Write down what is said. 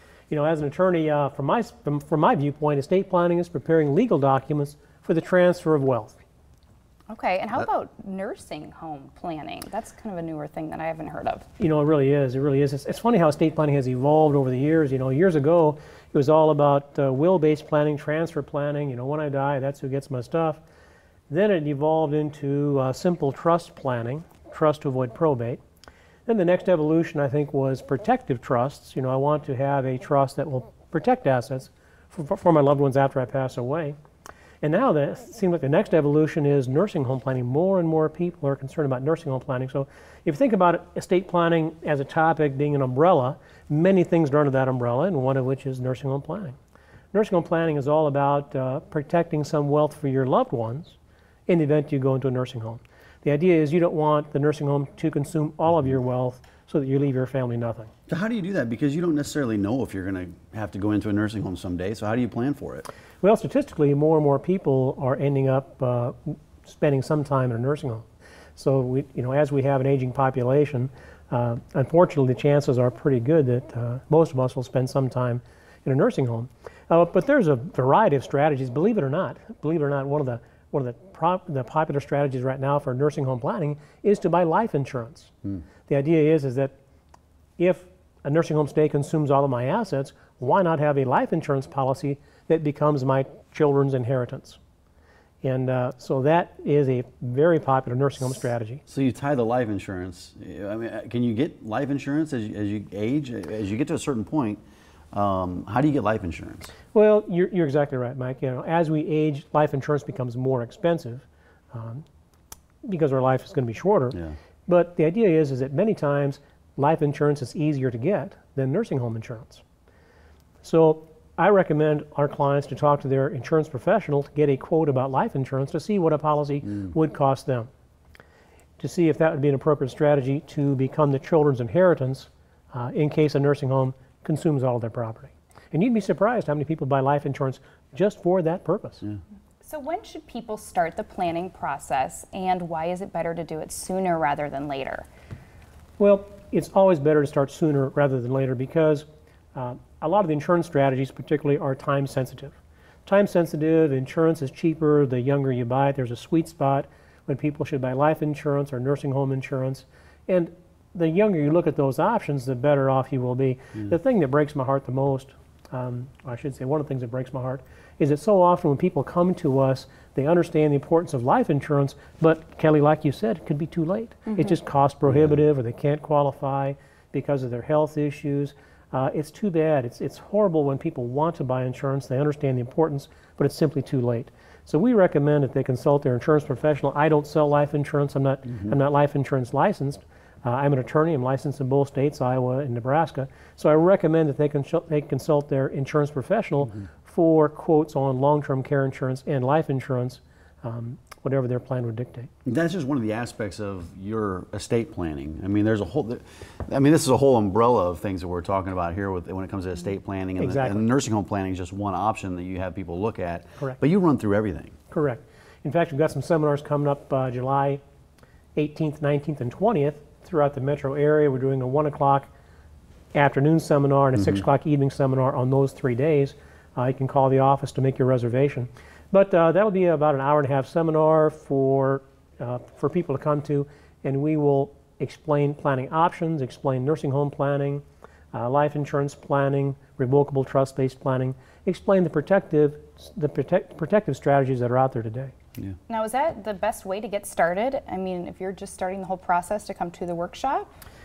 You know, as an attorney, uh, from my from, from my viewpoint, estate planning is preparing legal documents for the transfer of wealth. Okay, and how about nursing home planning? That's kind of a newer thing that I haven't heard of. You know, it really is. It really is. It's, it's funny how estate planning has evolved over the years. You know, years ago, it was all about uh, will-based planning, transfer planning. You know, when I die, that's who gets my stuff. Then it evolved into uh, simple trust planning, trust to avoid probate. Then the next evolution, I think, was protective trusts. You know, I want to have a trust that will protect assets for, for my loved ones after I pass away. And now that seems like the next evolution is nursing home planning. More and more people are concerned about nursing home planning. So if you think about estate planning as a topic being an umbrella, many things are under that umbrella, and one of which is nursing home planning. Nursing home planning is all about uh, protecting some wealth for your loved ones in the event you go into a nursing home. The idea is you don't want the nursing home to consume all of your wealth so that you leave your family nothing. So how do you do that? Because you don't necessarily know if you're going to have to go into a nursing home someday. So how do you plan for it? Well, statistically, more and more people are ending up uh, spending some time in a nursing home. So, we, you know, as we have an aging population, uh, unfortunately, the chances are pretty good that uh, most of us will spend some time in a nursing home. Uh, but there's a variety of strategies. Believe it or not, believe it or not, one of the one of the, the popular strategies right now for nursing home planning is to buy life insurance. The idea is is that if a nursing home stay consumes all of my assets, why not have a life insurance policy that becomes my children's inheritance? And uh, so that is a very popular nursing home strategy. So you tie the life insurance. I mean, uh, can you get life insurance as you, as you age? As you get to a certain point, um, how do you get life insurance? Well, you're, you're exactly right, Mike. You know, as we age, life insurance becomes more expensive um, because our life is going to be shorter. Yeah. But the idea is, is that many times life insurance is easier to get than nursing home insurance. So I recommend our clients to talk to their insurance professional to get a quote about life insurance to see what a policy would cost them, to see if that would be an appropriate strategy to become the children's inheritance uh, in case a nursing home consumes all their property. And you'd be surprised how many people buy life insurance just for that purpose. So when should people start the planning process and why is it better to do it sooner rather than later? Well, it's always better to start sooner rather than later because uh, a lot of the insurance strategies, particularly, are time sensitive. Time sensitive, insurance is cheaper the younger you buy it. There's a sweet spot when people should buy life insurance or nursing home insurance. And the younger you look at those options, the better off you will be. The thing that breaks my heart the most, um, I should say, one of the things that breaks my heart, is that so often when people come to us, they understand the importance of life insurance, but Kelly, like you said, it could be too late. It's just cost prohibitive, or they can't qualify because of their health issues. Uh, it's too bad. It's, it's horrible when people want to buy insurance, they understand the importance, but it's simply too late. So we recommend that they consult their insurance professional. I don't sell life insurance. I'm not, I'm not life insurance licensed. Uh, I'm an attorney. I'm licensed in both states, Iowa and Nebraska. So I recommend that they consult, they consult their insurance professional for quotes on long-term care insurance and life insurance, um, whatever their plan would dictate. That's just one of the aspects of your estate planning. I mean, there's a whole. I mean, this is a whole umbrella of things that we're talking about here with when it comes to estate planning and, the- Exactly. and nursing home planning is just one option that you have people look at. Correct. But you run through everything. Correct. In fact, we've got some seminars coming up uh, July 18th, 19th, and 20th throughout the metro area. We're doing a 1 o'clock afternoon seminar and a 6 o'clock evening seminar on those three days. Uh, you can call the office to make your reservation. But uh, that'll be about an hour and a half seminar for, uh, for people to come to, and we will explain planning options, explain nursing home planning, uh, life insurance planning, revocable trust-based planning, explain the protective, the protect, protective strategies that are out there today. Yeah. Now, is that the best way to get started? I mean, if you're just starting the whole process to come to the workshop?